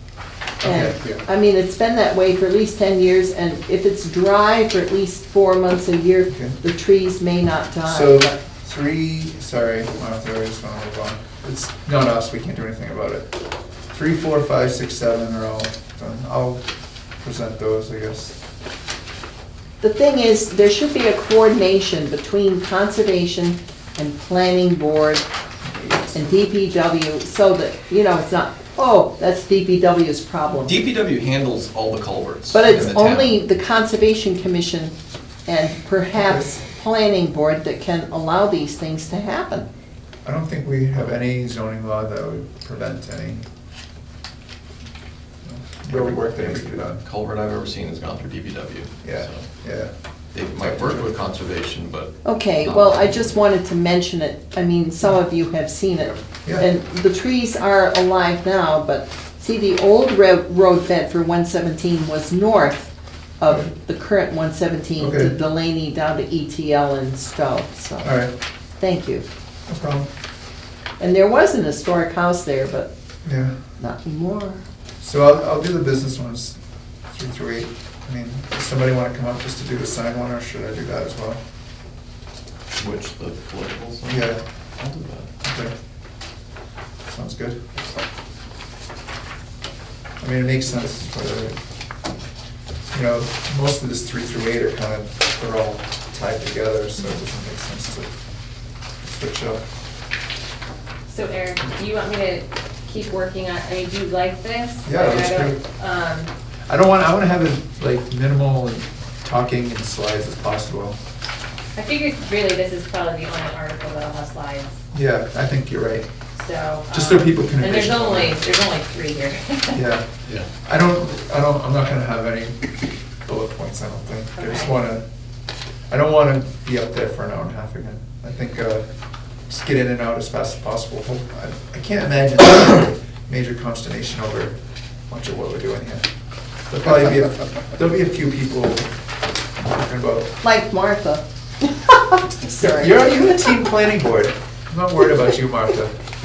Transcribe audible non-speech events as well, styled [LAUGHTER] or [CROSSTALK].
Okay, And, yeah. I mean, it's been that way for at least ten years, and if it's dry for at least four months a year, Okay. the trees may not die. So, three, sorry, Martha, I just wanna move on. It's not us, we can't do anything about it. Three, four, five, six, seven are all done. I'll present those, I guess. The thing is, there should be a coordination between conservation and planning board and DPW, so that, you know, it's not, oh, that's DPW's problem. DPW handles all the culverts. But it's in the town. only the Conservation Commission and perhaps Planning Board that can allow these things to happen. I don't think we have any zoning law that would prevent any road work that needs to be done. Culvert I've ever seen has gone through DPW. Yeah, so yeah. They might work with conservation, but Okay, well, I just wanted to mention it. I mean, some of you have seen it. Yeah. And the trees are alive now, but see, the old ro- road bed for 117 was north of the current 117 to Okay. Delaney down to ETL and Stowe, All so, right, thank you. no problem. And there was an historic house there, but Yeah. not anymore. So I'll, I'll do the business ones, three through eight. I mean, does somebody wanna come up just to do the sign one, or should I do that as well? which the political side. Yeah. I'll do that. Okay. Sounds good. I mean, it makes sense, but, uh, you know, most of this three through eight are kind of, they're all tied together, so it doesn't make sense to switch up. So Eric, do you want me to keep working on, I mean, do you like this? Yeah, Like, I that's don't- great. Um, I don't want, I wanna have it like minimal and talking and slides as possible. I figured really this is probably the only article that'll have slides, Yeah, I think you're right. so. Just so um, people can And there's envision. only, there's only three here. Yeah. Yeah. I don't, I don't, I'm not gonna have any bullet points, I don't think. I just Okay. wanna, I don't wanna be up there for an hour and a half again. I think, uh, just get in and out as fast as possible. Hope- I I can't imagine major consternation over much of what we're doing here. There'll probably be, a- there'll be a few people talking about, Like Martha. [LAUGHS] Sorry. you're, you're the team planning board. I'm not worried about you, Martha.